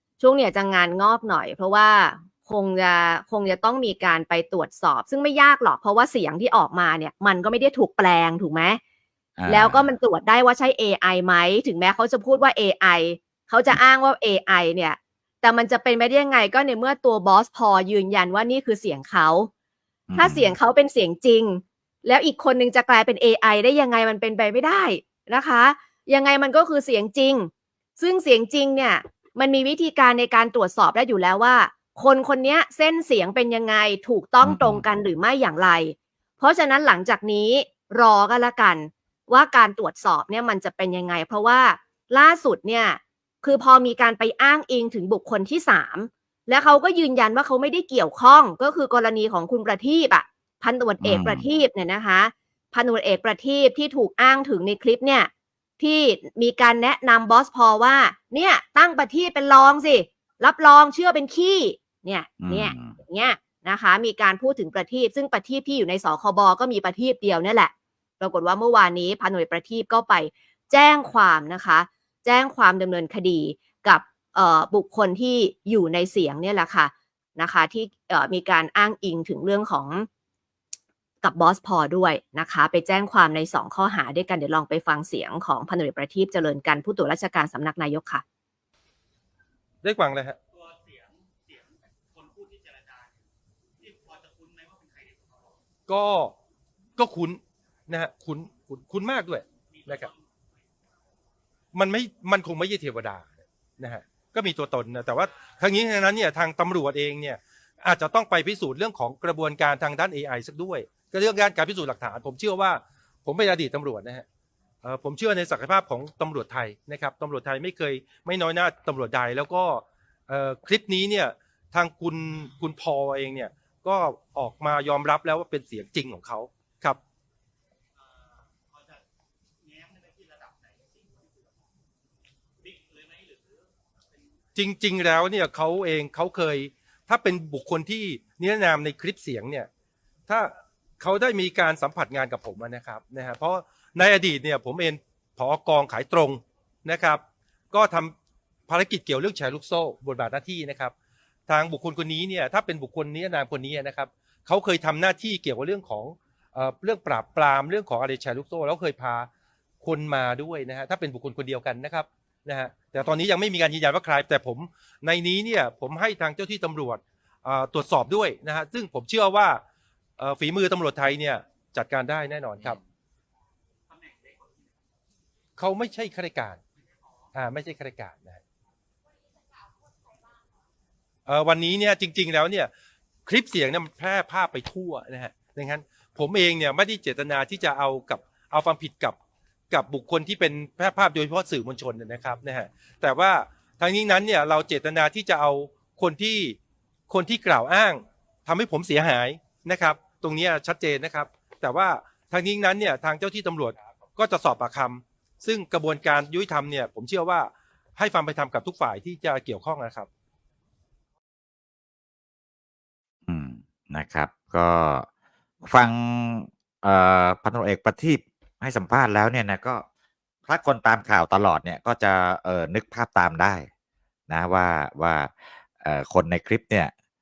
ช่วงนี้อาจจะงานงอกหน่อย เพราะว่าคงจะคงจะต้องมีการไปตรวจสอบ ซึ่งไม่ยากหรอกเพราะว่าเสียงที่ออกมาเนี่ย มันก็ไม่ได้ถูกแปลงถูกไหมอ่าแล้วก็มันตรวจได้ว่าใช่ AI ไหมถึงแม้เขาจะพูดว่า AI เขาจะอ้างว่า AI เนี่ย แต่มันจะเป็นไปได้ยังไงก็ในเมื่อตัวบอสพอยืนยันว่านี่คือเสียงเขาถ้าเสียงเขาเป็นเสียงจริง แล้วอีกคนนึงจะกลายเป็น AI ได้ยังไงมันเป็นไปไม่ได้นะคะ ยังไงมันก็คือเสียงจริง ซึ่งเสียงจริงเนี่ย มันมีวิธีการในการตรวจสอบได้อยู่แล้วว่า คนคนนี้เส้นเสียงเป็นยังไงถูกต้องตรงกันหรือไม่อย่างไร เพราะฉะนั้นหลังจากนี้รอกันละกัน ว่าการตรวจสอบเนี่ยมันจะเป็นยังไง เพราะว่าล่าสุดเนี่ยคือพอมีการไปอ้างอิงถึงบุคคลที่สามและเขาก็ยืนยันว่าเขาไม่ได้เกี่ยวข้องก็คือกรณีของคุณประทีปอะพันตำรวจเอกประทีปเนี่ยนะคะ พันตำรวจเอกประทีปที่ถูกอ้างถึงในคลิปเนี่ย ที่มีการแนะนำบอสพอว่า เนี่ย ตั้งประทีปเป็นรองสิ รับรองเชื่อเป็นขี้ เนี่ย เนี่ยอืมอย่างเงี้ยนะคะ มีการพูดถึงประทีปซึ่งประทีปที่อยู่ในสคบก็มีประทีปเดียวเนี่ยแหละ ปรากฏว่าเมื่อวานนี้พันหน่วยประทีปก็ไปแจ้งความนะคะ แจ้งความดำเนินคดีกับเอ่อบุคคลที่อยู่ในเสียงเนี่ยแหละค่ะนะคะ ที่เอ่อมีการอ้างอิงถึงเรื่องของ กับบอสพอด้วยนะคะ ไปแจ้งความในสองข้อหาด้วยกันเดี๋ยวลองไปฟังเสียงของพันหน่วยประทีปเจริญกันผู้ตรวจราชการสำนักนายกค่ะ ได้ฟังเลยฮะตัวเสียงเสียงคนพูดที่เจรจาเนี่ยที่พอจะคุ้นไหมว่าเป็นใครในสคบก็ก็คุ้นนะฮะคุ้นคุ้นคุ้นมากด้วยมีตัวนะครับตนมันไม่มันคงไม่ใช่เทวดานะฮะก็มีตัวตนนะแต่ว่าทางนี้ทางนั้นเนี่ยทางตำรวจเองเนี่ยอาจจะต้องไปพิสูจน์เรื่องของกระบวนการทางด้าน AI สักด้วย ก็เรื่องการการพิสูจน์หลักฐาน ผมเชื่อว่าผมเป็นอดีตตำรวจนะฮะเอ่อผมเชื่อในศักยภาพของตำรวจไทยนะครับตำรวจไทยไม่เคยไม่น้อยหน้าตำรวจใดแล้วก็เอ่อคลิปนี้เนี่ยทางคุณคุณพอเองเนี่ยก็ออกมายอมรับแล้วว่าเป็นเสียงจริงของเขาครับ พอจะแง้มได้ไหมที่ระดับไหนสิ่งบิ๊กเลยไหมหรือจริง ๆ แล้วเนี่ยเขาเองเขาเคย ถ้าเป็นบุคคลที่นิรนามในคลิปเสียงเนี่ย ถ้า เขาได้มีการสัมผัสงานกับผมนะครับนะฮะเพราะในอดีตเนี่ยผมเองผอกองขายตรงนะครับ ก็ทำภารกิจเกี่ยวเรื่องแชร์ลูกโซ่บทบาทหน้าที่นะครับ ทางบุคคลคนนี้เนี่ยถ้าเป็นบุคคลนิรนามคนนี้นะครับเขาเคยทำหน้าที่เกี่ยวกับเรื่องของเรื่องปราบปรามเรื่องของอะไรแชร์ลูกโซ่แล้วเคยพาคนมาด้วยนะฮะถ้าเป็นบุคคลคนเดียวกันนะครับนะฮะแต่ตอนนี้ยังไม่มีการยืนยันว่าใครแต่ผมในนี้เนี่ยผมให้ทางเจ้าที่ตำรวจตรวจสอบด้วยนะฮะซึ่งผมเชื่อว่า เอ่อฝีมือตำรวจไทยเนี่ยจัดการได้แน่นอนครับตำแหน่งเล็กกว่าที่เขาไม่ใช่ข้าราชการ อ่าไม่ใช่ข้าราชการนะฮะเอ่อวันนี้เนี่ยจริง ๆ แล้วเนี่ยคลิปเสียงเนี่ยมันแพร่ภาพไปทั่วนะฮะดังนั้นผมเองเนี่ยไม่ได้เจตนาที่จะเอากับเอาความผิดกับกับบุคคลที่เป็นแพร่ภาพโดยเฉพาะสื่อมวลชนเนี่ยนะครับนะฮะแต่ว่าทางนี้นั้นเนี่ยเราเจตนาที่จะเอาคนที่คนที่กล่าวอ้างทำให้ผมเสียหายนะครับ ตรงนี้ชัดเจนนะครับ แต่ว่าทางนี้นั้นเนี่ยทางเจ้าที่ตำรวจก็จะสอบปากคำซึ่งกระบวนการยุติธรรมเนี่ยผมเชื่อว่าให้ความไปนธรรมกับทุกฝ่ายที่จะเกี่ยวข้องนะครับ อืมนะครับ ก็ฟังเอ่อพันตำรวจเอกประทีปให้สัมภาษณ์แล้วเนี่ยนะก็ถ้าคนตามข่าวตลอดเนี่ยก็จะเออนึกภาพตามได้นะว่าว่าเอ่อคนในคลิปเนี่ย